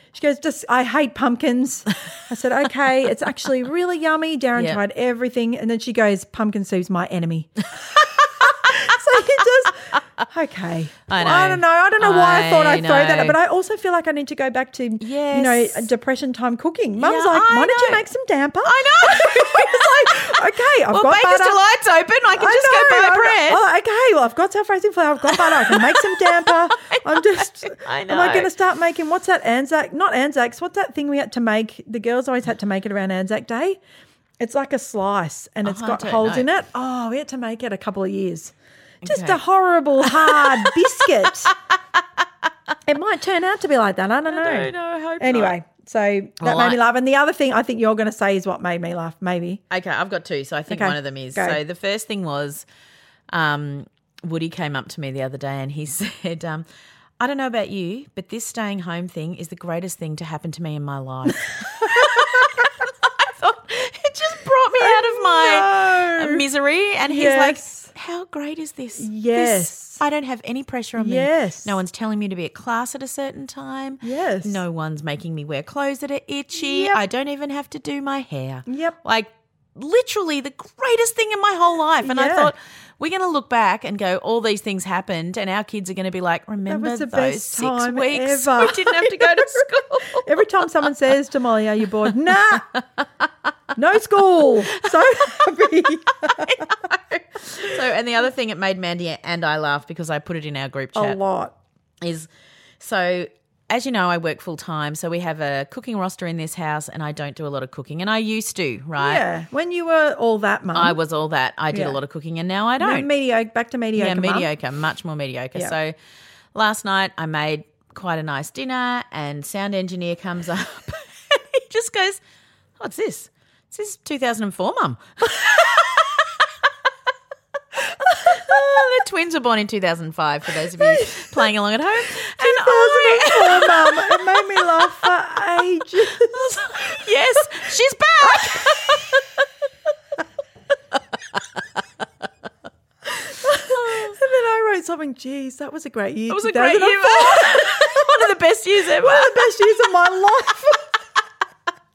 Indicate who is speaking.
Speaker 1: She goes, just I hate pumpkins. I said, okay, it's actually really yummy. Darren
Speaker 2: Yeah.
Speaker 1: tried everything, and then she goes, pumpkin soup's my enemy. so you just okay.
Speaker 2: I know.
Speaker 1: I don't know. I don't know why I, thought
Speaker 2: I
Speaker 1: I'd throw that,
Speaker 2: know.
Speaker 1: up, but I also feel like I need to go back to you know
Speaker 2: Yes.
Speaker 1: depression time cooking. Mum's
Speaker 2: Yeah,
Speaker 1: like,
Speaker 2: I
Speaker 1: why don't you
Speaker 2: know.
Speaker 1: make some damper?
Speaker 2: I know.
Speaker 1: it's like okay, I've
Speaker 2: well,
Speaker 1: got
Speaker 2: Baker's
Speaker 1: butter.
Speaker 2: Delight's open. I can just
Speaker 1: know,
Speaker 2: go buy
Speaker 1: I'm-
Speaker 2: bread.
Speaker 1: Oh, okay. Well, I've got self-raising flour. I've got butter. I can make some damper. I'm just.
Speaker 2: I
Speaker 1: Am I
Speaker 2: know.
Speaker 1: going to start making what's that Anzac? Not Anzacs. What's that thing we had to make? The girls always had to make it around Anzac Day. It's like a slice and it's
Speaker 2: Oh, I
Speaker 1: got
Speaker 2: don't
Speaker 1: holes
Speaker 2: know.
Speaker 1: in it. Oh, we had to make it a couple of years. Just
Speaker 2: Okay.
Speaker 1: a horrible hard biscuit. It might turn out to be like that. I don't know.
Speaker 2: don't know. I hope
Speaker 1: anyway, so that
Speaker 2: Well,
Speaker 1: made
Speaker 2: I-
Speaker 1: me laugh. And the other thing I think you're going to say is what made me laugh. Maybe.
Speaker 2: Okay, I've got two. So I think
Speaker 1: Okay,
Speaker 2: one of them is.
Speaker 1: go.
Speaker 2: So the first thing was um, Woody came up to me the other day and he said, um, I don't know about you, but this staying home thing is the greatest thing to happen to me in my life. I thought it just brought me out of my
Speaker 1: No.
Speaker 2: misery. And he's
Speaker 1: Yes.
Speaker 2: like, How great is this? This-
Speaker 1: Yes.
Speaker 2: I don't have any pressure on
Speaker 1: Yes.
Speaker 2: me. No one's telling me to be at class at a certain time.
Speaker 1: Yes.
Speaker 2: No one's making me wear clothes that are itchy. I don't even have to do my hair.
Speaker 1: Yep.
Speaker 2: Like literally the greatest thing in my whole life. And I
Speaker 1: Yeah.
Speaker 2: thought we're going to look back and go, all these things happened, and our kids are going to be like, remember
Speaker 1: was the
Speaker 2: those
Speaker 1: best
Speaker 2: six
Speaker 1: time
Speaker 2: weeks
Speaker 1: ever."
Speaker 2: we didn't have to go to school.
Speaker 1: Every time someone says to Molly, "Are you bored?" Nah, no school. So happy.
Speaker 2: so, and the other thing it made Mandy and I laugh because I put it in our group
Speaker 1: a
Speaker 2: chat
Speaker 1: lot.
Speaker 2: is so. As you know, I work full time, so we have a cooking roster in this house, and I don't do a lot of cooking. And I used to, right?
Speaker 1: Yeah. When you were all that mum,
Speaker 2: I was all that. I did
Speaker 1: Yeah.
Speaker 2: a lot of cooking, and now I
Speaker 1: No,
Speaker 2: don't.
Speaker 1: mediocre. Back to mediocre.
Speaker 2: yeah,
Speaker 1: mum.
Speaker 2: mediocre, much more mediocre.
Speaker 1: Yeah.
Speaker 2: So last night I made quite a nice dinner, and sound engineer comes up, and he just goes, "What's this? Is this 2004, mum?" the twins were born in 2005. For those of you playing along at home, and I,
Speaker 1: Poor mum. It made me laugh for ages.
Speaker 2: yes, she's back.
Speaker 1: and then I wrote something. Geez, that was a great year.
Speaker 2: It was a great year, one of the best years ever.
Speaker 1: the best years of my life.